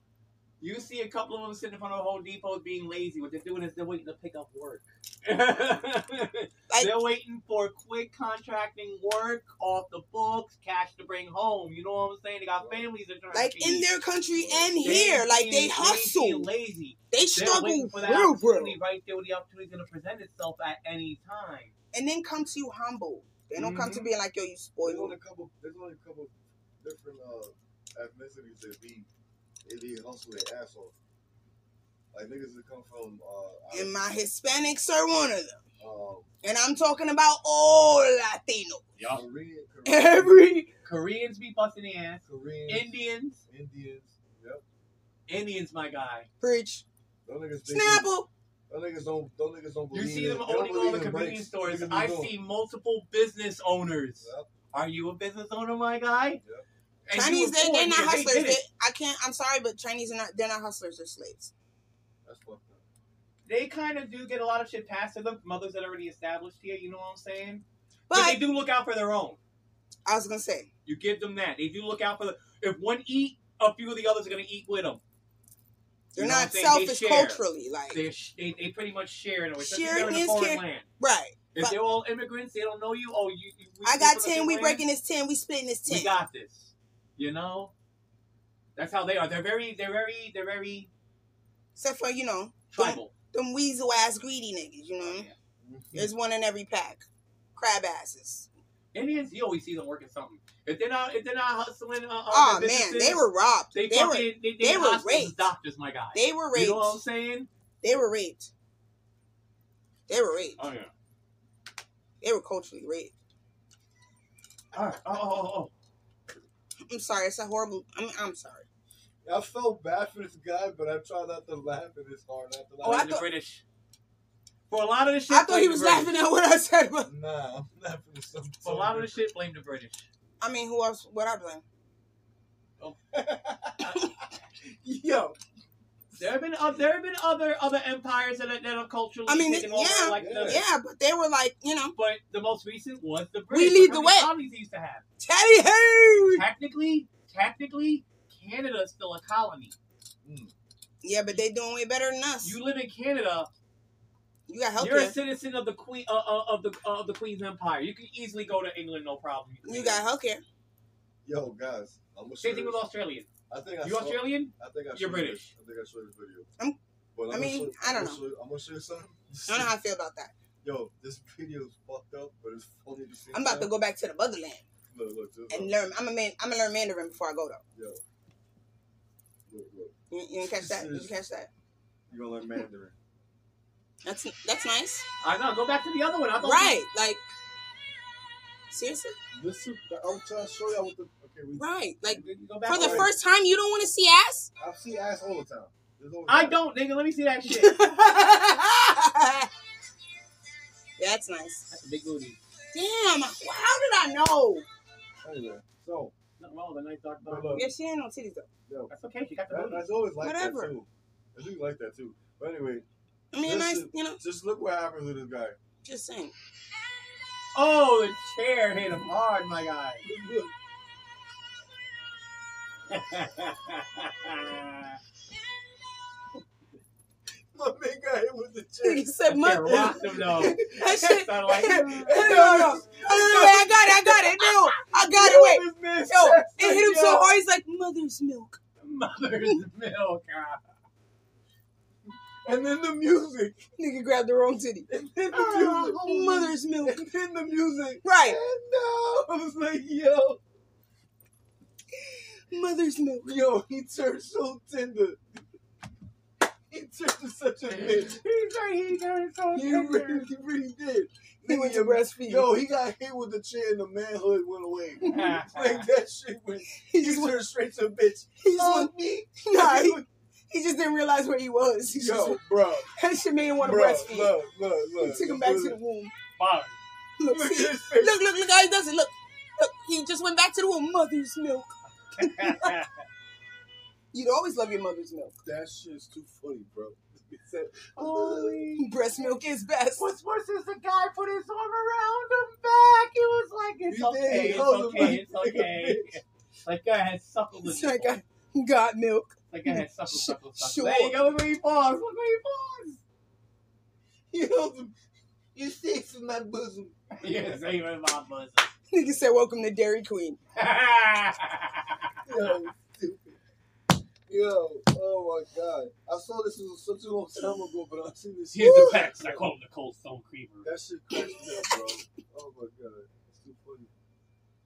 You see a couple of them sitting in front of Home Depot being lazy. What they're doing is they're waiting to pick up work. they're waiting for quick contracting work off the books, cash to bring home. You know what I'm saying? They got families that are trying Like to in feed. their country and They here, like being- they hustle, being lazy. they They're struggle waiting for that real, real, opportunity right there where the opportunity going to present itself at any time. and then come to you humble. They don't come to Mhm. being like yo, you spoiled. There's spoiled. only a couple. There's only a couple different uh, ethnicities that be they be hustle their ass off. Like niggas that come from uh, And my Hispanics are one of them. um, And I'm talking about all Latino. Korean, Korean, Every Koreans be busting the ass. Koreans, Indians, Indians. Yep. Indians, my guy. preach. Those niggas think Snapple. Them niggas don't. Them niggas don't believe. You see them they don't owning all the convenience breaks. stores. I see multiple business owners. Yep. Are you a business owner, my guy? And Chinese, they, they're not here. They hustlers. They. I can't. I'm sorry, but Chinese are not. They're not hustlers. They're slaves. That's fucked up. They kind of do get a lot of shit passed to them Mothers that are already established here. You know what I'm saying? But But, they do look out for their own. I was gonna say, You give them that. They do look out for the. If one eat, a few of the others are gonna eat with them. they're You know not I'm? They selfish share. culturally. Like They, they they pretty much share in a way. Sharing they're in a is foreign care- land. right. If But- they're all immigrants, they don't know you. Oh, you. you we I got ten. We land, breaking this ten. We splitting this ten. We ten. got this. You know. That's how they are. They're very. They're very. They're very Except for you know tribal. them weasel ass greedy niggas. You know, Yeah. there's one in every pack. Crab asses. Indians, you always see them working something. If they're not, if they're not hustling, uh, Oh man, they were robbed. They, They, were. they, they, they were raped. Doctors, my guy. They were raped. You know what I'm saying? They were raped. They were raped. Oh yeah. They were culturally raped. All right. Oh, oh, oh, oh. I'm sorry. It's a horrible. I'm. I'm sorry. I felt bad for this guy, but I tried not to laugh at his hard. Not to laugh. Oh, I Blame the thought- British. For a lot of the shit, I thought he the was British. laughing at what I said, but Nah, I'm laughing at something. For a lot of the shit, blame the British. I mean, who else? What I blame? Oh. Yo, There have been uh, there have been other other empires that are, that are culturally I mean, taken yeah, over, like the, Yeah, but they were like, you know, But the most recent was the British. We lead the way. Colonies they used to have. Teddy Hey. Technically, technically, Canada is still a colony. Yeah, but they're doing way better than us. You live in Canada. You got health You're a citizen of the Queen uh, uh, of the uh, of the Queen's Empire. You can easily go to England, no problem. can You got that. health care. yo, guys, I'm Same thing with this. Australian. I think I You saw, Australian? I think I You're British. this- I think I showed this video. I'm- But I I'm mean, show, I don't I'm know. Show, I'm gonna show you something. I don't know how I feel about that. Yo, this video is fucked up, but it's funny at the same I'm about to go back to the motherland Look, look, just and look, learn. I'm a man. I'm gonna learn Mandarin before I go though. yo. Look, look. You, you didn't catch that? Did you catch that? You gonna learn Mandarin? That's that's nice, I know. Go back to the other one. I thought right? Like seriously, This is. I'm trying to show y'all what the. Okay, we. right? Like for the first time, you don't want to see ass. I see ass all the time. There's always I don't, nigga. Let me see that shit. that's nice. That's a big booty. Damn, how did I know? Anyway, so Nothing wrong with a nice dark but body. Yeah, she ain't no titties though. yo, That's okay. She got the that, booty. that's always like Whatever. that too. I do like that too. But anyway, I mean, This nice. You know, just look what happens with this guy. just saying. Oh, the chair hit him hard, my guy. My man got hit with the chair. He said, That "Mother." chair rocked though. That shit. Sounded like- no, no, no. I got it. I got it. No, I got it. Wait. This Yo, it hit him yo. so hard. He's like, "Mother's milk." Mother's milk. And then the music. Nigga grabbed the wrong titty. And then the ah, music. Oh, mother's milk. And then the music. Right. And no. I was like, yo. Mother's milk. Yo, he turned so tender. He turned to such a bitch. He's right. He got so He really, he really did. He went to Nigga, um, breastfeed. Yo, he got hit with the chair and the manhood went away. like that shit went. he He just went. turned straight to a bitch. He just Oh, went. me. Nah, he, he just didn't realize where he was. He just Yo, bro. that shit made him want to Bro, breastfeed. look, look, look. He look. took him back to the womb. Father. Look, Look at see, his face. look, look, look how he does it. Look, look. He just went back to the womb. Mother's milk. You'd always love your mother's milk. That shit's too funny, bro. Said, Holy. Breast milk is best. What's worse is the guy put his arm around him back. It was like, it's He okay, it's held him okay, like it's okay. Like, go ahead, suckle the It's like I got milk. Like, I had suckle, suckle, suckle. Sure. There you go, look where he paused, look where he he held him. You safe in my bosom. paused. You're safe in my bosom. Nigga said, "Welcome to Dairy Queen." Yo, stupid. Yo, oh my god. I saw this was such a long time ago, but I've seen this Here's the facts. I call him the Cold Stone Creeper. That shit cracks me up, bro. Oh my god. It's too funny.